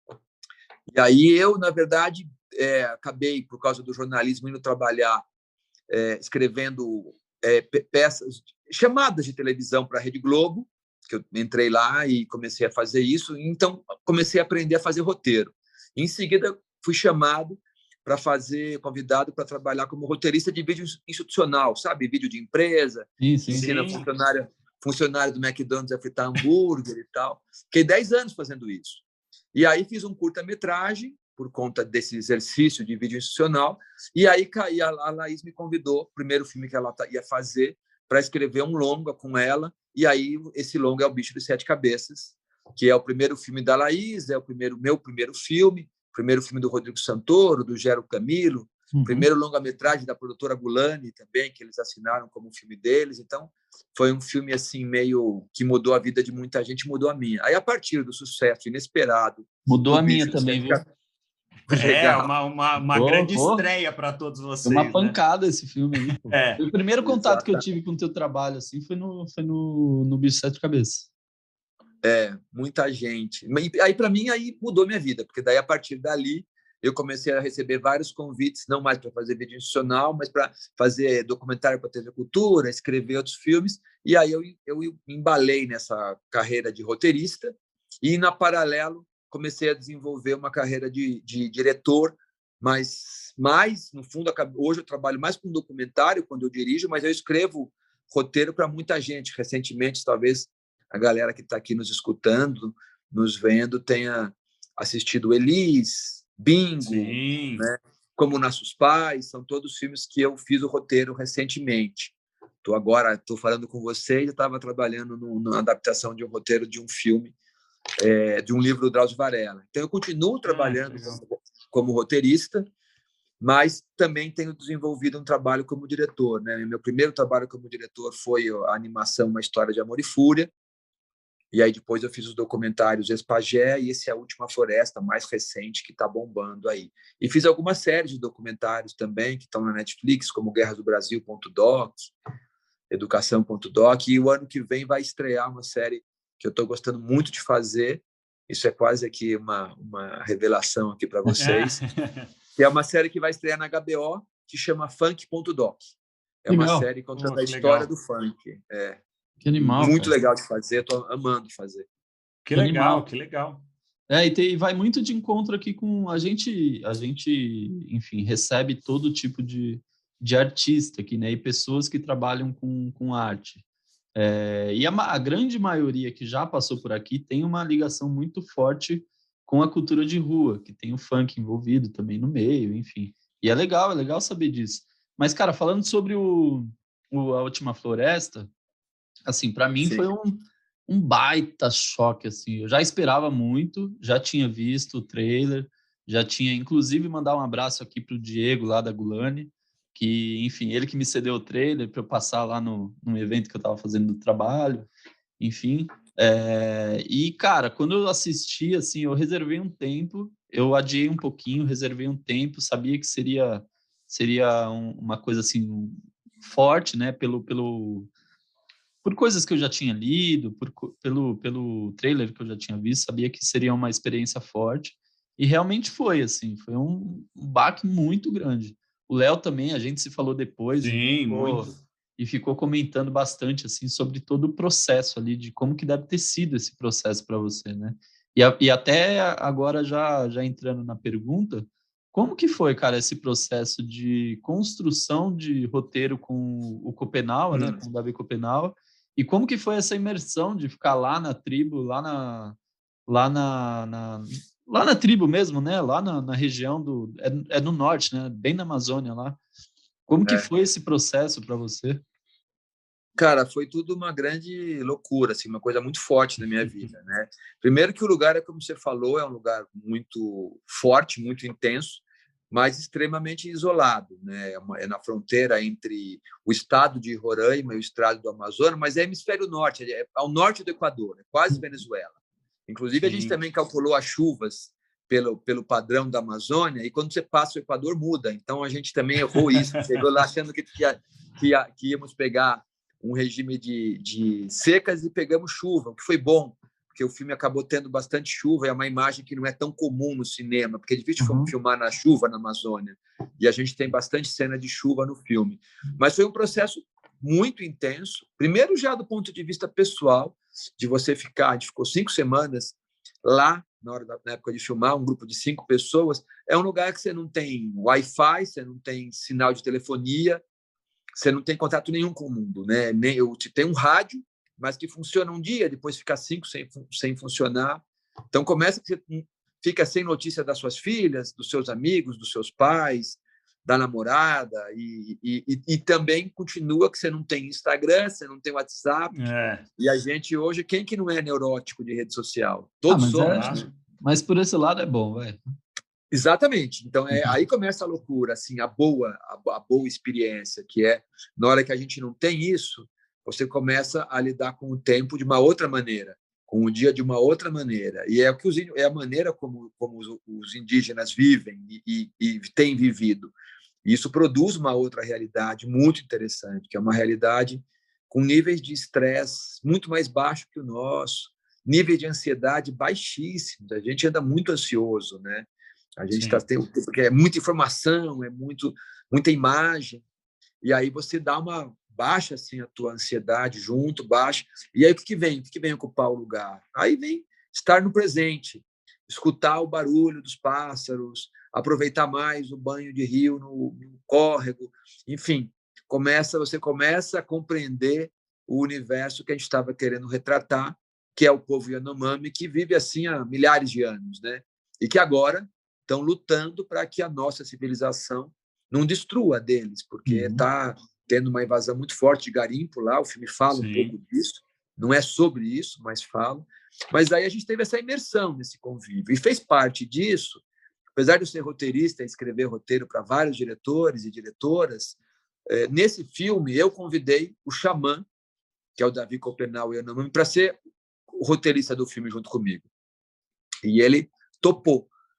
E aí eu, na verdade, é, acabei, por causa do jornalismo, indo trabalhar é, escrevendo é, peças, chamadas de televisão para a Rede Globo, que eu entrei lá e comecei a fazer isso. Então, comecei a aprender a fazer roteiro. Em seguida, fui chamado para fazer, convidado para trabalhar como roteirista de vídeo institucional, sabe? Vídeo de empresa, sim, sim, ensina sim. funcionário, funcionário do McDonald's a fritar hambúrguer e tal. Fiquei 10 anos fazendo isso. E aí fiz um curta-metragem por conta desse exercício de vídeo institucional. E aí a Laís me convidou, primeiro filme que ela ia fazer, para escrever um longa com ela. E aí esse longa é o Bicho de Sete Cabeças, que é o primeiro filme da Laís, é o primeiro meu primeiro filme, primeiro filme do Rodrigo Santoro, do Gero Camilo, Uhum. Primeiro longa-metragem da produtora Gulani também, que eles assinaram como filme deles. Então, foi um filme assim meio que mudou a vida de muita gente, mudou a minha. Aí a partir do sucesso inesperado, mudou a minha também, viu? É, uma, uma, uma grande estreia para todos vocês. Uma né? pancada esse filme aí. É. O primeiro contato Exato. que eu tive com o teu trabalho assim foi no, foi no, no Bicho Sete Cabeças. É, muita gente. Aí, para mim, aí mudou minha vida, porque daí, a partir dali, eu comecei a receber vários convites, não mais para fazer vídeo institucional, mas para fazer documentário para TV Cultura, escrever outros filmes. E aí eu, eu embalei nessa carreira de roteirista e, na paralelo, comecei a desenvolver uma carreira de, de diretor, mas mais, no fundo, hoje eu trabalho mais com documentário quando eu dirijo, mas eu escrevo roteiro para muita gente. Recentemente, talvez a galera que está aqui nos escutando, nos vendo, tenha assistido Elis, Bingo, né? como Nossos Pais, são todos filmes que eu fiz o roteiro recentemente. Estou agora, estou falando com vocês, estava trabalhando no, na adaptação de um roteiro de um filme, é, de um livro do Drauzio Varela. Então, eu continuo ah, trabalhando ah, como, como, roteirista, mas também tenho desenvolvido um trabalho como diretor. Né? Meu primeiro trabalho como diretor foi a animação Uma História de Amor e Fúria, e aí depois eu fiz os documentários Espagé e esse é a Última Floresta, mais recente, que está bombando aí. E fiz algumas séries de documentários também, que estão na Netflix, como Guerras do Brasil.doc, Educação.doc, e o ano que vem vai estrear uma série que eu estou gostando muito de fazer, isso é quase aqui uma, uma revelação aqui para vocês, que é uma série que vai estrear na HBO, que chama Funk.doc. É uma legal. série contando a história legal. do funk. É. Que animal. Muito cara. legal de fazer, estou amando fazer. Que, que legal, animal. que legal. É, e, tem, e, vai muito de encontro aqui com a gente, a gente, enfim, recebe todo tipo de, de artista aqui, né? E pessoas que trabalham com, com arte. É, e a, a, grande maioria que já passou por aqui tem uma ligação muito forte com a cultura de rua, que tem o funk envolvido também no meio, enfim. E é legal, é legal saber disso. Mas, cara, falando sobre o, o a Última Floresta, Assim, para mim Sim. foi um, um baita choque, assim. Eu já esperava muito, já tinha visto o trailer, já tinha, inclusive, mandar um abraço aqui para o Diego, lá da Gulani, que, enfim, ele que me cedeu o trailer para eu passar lá no, no evento que eu estava fazendo do trabalho, enfim. É, e, cara, quando eu assisti, assim, eu reservei um tempo, eu adiei um pouquinho, reservei um tempo, sabia que seria seria um, uma coisa, assim, forte, né, pelo, pelo por coisas que eu já tinha lido, por, pelo, pelo trailer que eu já tinha visto, sabia que seria uma experiência forte. E realmente foi, assim, foi um, um baque muito grande. O Léo também, a gente se falou depois. Sim, e ficou, muito. E ficou comentando bastante, assim, sobre todo o processo ali, de como que deve ter sido esse processo para você, né? E, a, e até agora, já, já entrando na pergunta, como que foi, cara, esse processo de construção de roteiro com o Copenau, né, hum. com o Davi Copenau, e como que foi essa imersão de ficar lá na tribo, lá na, lá na, na lá na tribo mesmo, né? Lá na, na região do é, é, no norte, né? Bem na Amazônia lá. Como que é. foi esse processo para você? Cara, foi tudo uma grande loucura, assim, uma coisa muito forte na minha vida, né? Primeiro que o lugar é como você falou, é um lugar muito forte, muito intenso mas extremamente isolado, né? É, é na fronteira entre o estado de Roraima e o estado do Amazonas, mas é hemisfério norte, é ao norte do Equador, é quase uhum. Venezuela. Inclusive Sim. a gente também calculou as chuvas pelo pelo padrão da Amazônia e quando você passa o Equador muda. Então a gente também errou isso, chegou lá achando que, que, que, que íamos pegar um regime de, de secas e pegamos chuva, o que foi bom porque o filme acabou tendo bastante chuva, é uma imagem que não é tão comum no cinema, porque é difícil uhum. filmar na chuva na Amazônia, e a gente tem bastante cena de chuva no filme. Mas foi um processo muito intenso, primeiro já do ponto de vista pessoal, de você ficar, a gente ficou cinco semanas lá, na, hora da, na época de filmar, um grupo de cinco pessoas, é um lugar que você não tem Wi-Fi, você não tem sinal de telefonia, você não tem contato nenhum com o mundo, né? Nem eu tem um rádio mas que funciona um dia, depois fica cinco sem, sem funcionar. Então começa que você fica sem notícia das suas filhas, dos seus amigos, dos seus pais, da namorada e, e, e, também continua que você não tem Instagram, você não tem WhatsApp. É. E a gente hoje, quem que não é neurótico de rede social? Todos ah, somos. É, né? Mas por esse lado é bom, vai. Exatamente. Então é uhum. aí começa a loucura, assim, a boa, a, a boa experiência, que é na hora que a gente não tem isso, você começa a lidar com o tempo de uma outra maneira, com o dia de uma outra maneira. E é, o que os, é a maneira como, como os, os indígenas vivem e, e, e têm vivido. E isso produz uma outra realidade muito interessante, que é uma realidade com níveis de estresse muito mais baixo que o nosso, nível de ansiedade baixíssimo. A gente anda muito ansioso, né? A gente está tendo porque é muita informação, é muito muita imagem, e aí você dá uma baixa assim a tua ansiedade junto, baixa. E aí o que, vem? O que, que vem ocupar o lugar? Aí vem estar no presente, escutar o barulho dos pássaros, aproveitar mais o banho de rio no, no córrego, enfim, começa você começa a compreender o universo que a gente estava querendo retratar, que é o povo Yanomami que vive assim há milhares de anos, né? E que agora estão lutando para que a nossa civilização não destrua deles, porque está uhum. Tendo uma invasão muito forte de garimpo lá. O filme fala Sim. um pouco disso. Não é sobre isso, mas fala. Mas aí a gente teve essa imersão nesse convívio e fez parte disso. Apesar de eu ser roteirista e escrever roteiro para vários diretores e diretoras, eh, nesse filme eu convidei o xamã, que é o Davi Copenau Yanomami, para ser o roteirista do filme junto comigo. E ele topou.